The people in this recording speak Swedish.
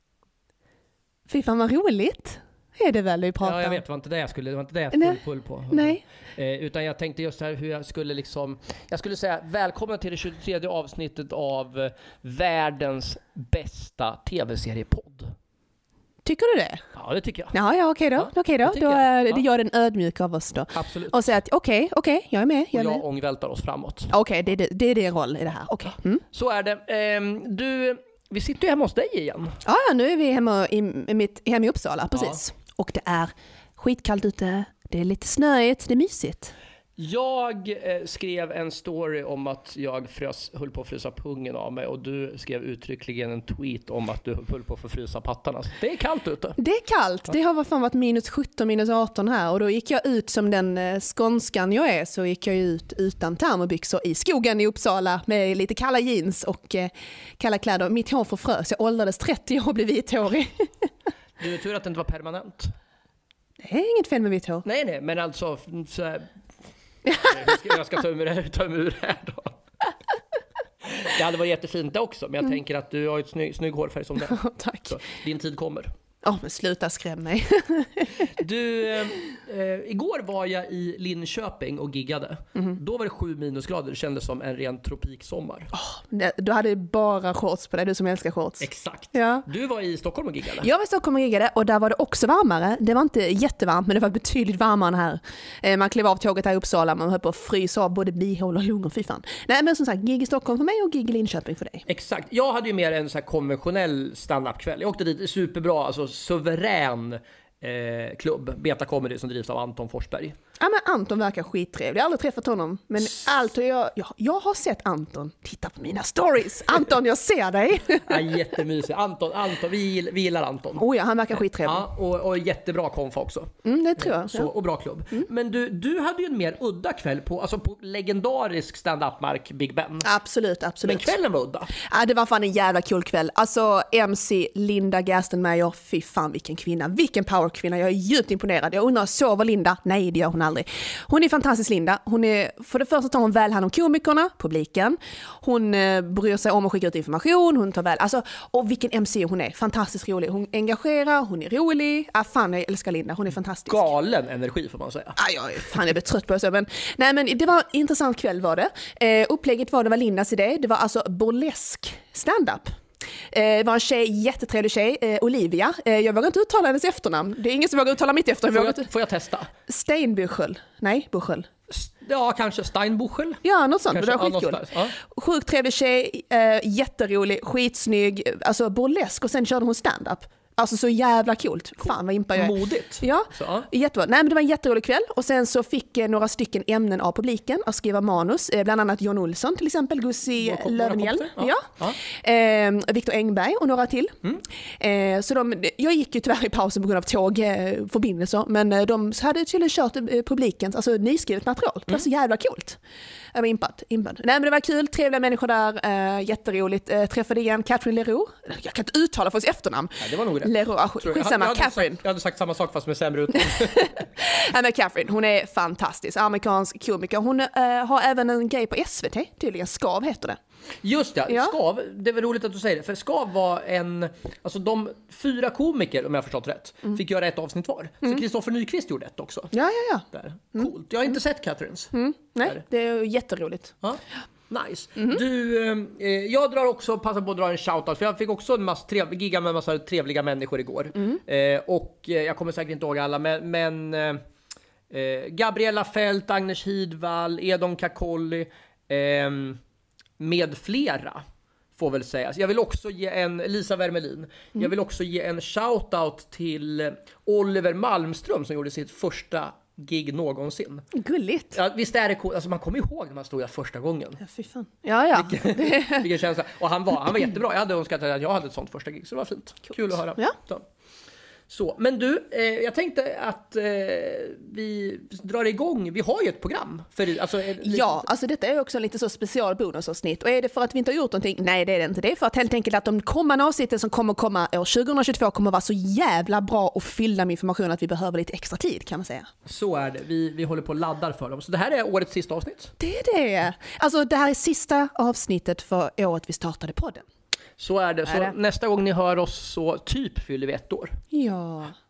Fy fan vad roligt är det väl vi pratar Ja, jag om? vet, det var inte det jag skulle, det var inte det jag Nej. full, full på. Nej, Eh, utan jag tänkte just här hur jag skulle liksom, jag skulle säga välkomna till det 23 avsnittet av eh, världens bästa tv-seriepodd. tycker du det? Ja, det tycker jag. Jaha, ja okej då. Ja, okej då. det tycker då jag. är, det Ja. gör den ödmjuk av oss då. Absolut. Och Och säga att okej, okej, jag är med, jag är jag med. ångvältar oss framåt. Okej, det, är det, det är din roll i det här. Okej. Mm. Så är det. Ehm, du, vi sitter ju hemma hos dig igen. Ja, ja, nu är vi hemma i, i mitt hem i Uppsala, precis. Och det är skitkallt ute, det är lite snöigt, det är mysigt. Jag eh, skrev en story om att jag frös, höll på att frysa pungen av mig och du skrev uttryckligen en tweet om att du höll på att förfrysa pattarna. Så Det är kallt ute. Det är kallt, det har vad fan varit minus 17, minus 18 här och då gick jag ut som den eh, skånskan jag är så gick jag ju ut utan termobyxor i skogen i Uppsala med lite kalla jeans och eh, kalla kläder. Mitt hår förfrös, jag åldrades 30 år och blev vithårig. Det är tur att det inte var permanent. Det är inget fel med mitt hår. Nej, nej, men alltså... f- Så här, jag ska, jag ska ta ur det här, ta ur det här då. Det hade varit jättefint det också, men jag tänker att du har ju ett snygg, snygg hårfärg som den. Tack. Så, din tid kommer. Åh men sluta skräm mig. Du, eh, eh, igår var jag i Linköping och giggade. Då var det sju minusgrader, det kändes som en ren tropiksommar. Det- Du hade ju bara shorts på dig, du som älskar shorts. Exakt. Ja. Du var i Stockholm och giggade. Jag var i Stockholm och giggade och där var det också varmare. Det var inte jättevarmt men det var betydligt varmare än här. Eh, Man klev av tåget här i Uppsala, man höll på att frysa av både bihålor och lungor, fy fan. Nej men som sagt, gig i Stockholm för mig och gig i Linköping för dig. Exakt. Jag hade ju mer en så här konventionell standupkväll. Jag åkte dit superbra, alltså suverän eh, klubb. Beta Comedy som drivs av Anton Forsberg. Ja men Anton verkar skittrevlig, jag har aldrig träffat honom. Men allt och jag, jag, jag har sett Anton, titta på mina stories! Anton jag ser dig! Ja, jättemysig. Anton, Anton, vi, gill- vi gillar Anton. Oh ja, han verkar skittrevlig. Ja, och, och jättebra konfa också. Mm, det tror jag. Så, och bra klubb. Men du, du hade ju en mer udda kväll på, alltså på legendarisk standup-mark Big Ben. Absolut, absolut. Men kvällen var udda. Ja, Äh, det var fan en jävla kul kväll. Alltså MC Linda Gerstenmeier, fy fan vilken kvinna, vilken powerkvinna. Jag är djupt imponerad. Jag undrar, sover Linda? Nej, det gör hon aldrig. Hon är fantastisk Linda. Hon är, för det första tar hon väl hand om komikerna, publiken. Hon eh, bryr sig om att skicka ut information, hon tar väl, alltså, och vilken MC hon är. Fantastiskt rolig. Hon engagerar, hon är rolig. Ah, fan, jag älskar Linda, hon är fantastisk. Galen energi får man säga. Ah, jag, är- fan, jag blir trött på det. så, Men, nej, men det var en intressant kväll var det. Eh, upplägget var, det var Lindas idé, det var alltså burlesk standup. Eh, det var en tjej, jättetrevlig tjej, eh, Olivia. Eh, jag vågar inte uttala hennes efternamn. Det är ingen som vågar uttala mitt efternamn. Jag Får vågar jag, inte- får jag testa? Steinbuchel? Nej, Buchel. S- Ja, kanske Steinbuchel? Ja, något sånt. Kanske, men det ja, var skitkul. någonstans. Ja. Sjukt trevlig tjej, eh, jätterolig, skitsnygg, alltså burlesk och sen körde hon standup. Alltså så jävla coolt. Fan vad impad jag är. Modigt. Ja, Så, ja. jättebra. Nej, men det var en jätterolig kväll och sen så fick eh, några stycken ämnen av publiken att skriva manus, eh, bland annat John Olsson till exempel, Gussi Vår kom- våra Löwenhjelm, kompisar, ja. ja. Eh, Viktor Engberg och några till. Mm. Eh, så de, jag gick ju tyvärr i pausen på grund av tågförbindelser, men eh, de hade tydligen kört eh, publikens, alltså nyskrivet material. Mm. Det var så jävla coolt. Jag var impad. impad. Nej men det var kul, trevliga människor där, eh, jätteroligt. Eh, träffade igen Catherine Leroux. Jag kan inte uttala folks efternamn. Ja, det var nog rätt. Leroux, ah, Tror jag. skitsamma, jag, jag, hade Catherine. sagt, jag hade sagt samma sak fast med sämre ut. Ja, men Catherine, hon är fantastisk. Amerikansk komiker. Hon eh, har även en grej på SVT, tydligen. Skav heter det. Just det, Ja. Skav. Det var roligt att du säger det. För Skav var en... Alltså de fyra komiker, om jag har förstått rätt, Mm. fick göra ett avsnitt var. Så Kristoffer Nyqvist gjorde ett också. Ja, ja, ja. Där. Mm. Coolt. Jag har inte sett Catherines. Nej, det är jätteroligt. Ja. Nice. Du, eh, jag drar också, passar på att dra en shoutout för jag fick också en massa trev, giga med en massa trevliga människor igår. Eh, och eh, jag kommer säkert inte ihåg alla men, men eh, eh, Gabriella Fält, Agnes Hidvall, Edon Kakolli ehm, med flera. Får väl sägas. Jag vill också ge en, Lisa Wermelin, jag vill också ge en shoutout till eh, Oliver Malmström som gjorde sitt första gig någonsin. Gulligt. Ja, Ja, visst är det coolt? Alltså man kommer ihåg när man stod där första gången. fy fan. Ja, ja. Vilken känsla. Och han var, han var jättebra. Jag hade önskat att jag hade ett sånt första gig, så det var fint. Kul att höra. Ja. Så. Så, men du, eh, jag tänkte att eh, vi drar igång. Vi har ju ett program. För, alltså, ett litet- Ja, alltså detta är också lite så special bonusavsnitt. Och är det för att vi inte har gjort någonting? Nej, det är det inte. Det är för att helt enkelt att de kommande avsnitten som kommer komma år 2022 kommer vara så jävla bra och fyllda med information att vi behöver lite extra tid kan man säga. Så är det. Vi, vi håller på och laddar för dem. Så det här är årets sista avsnitt. Det är det. Alltså det här är sista avsnittet för året vi startade podden. Så är det. Så Är det? nästa gång ni hör oss så typ fyller vi ett år. Ja,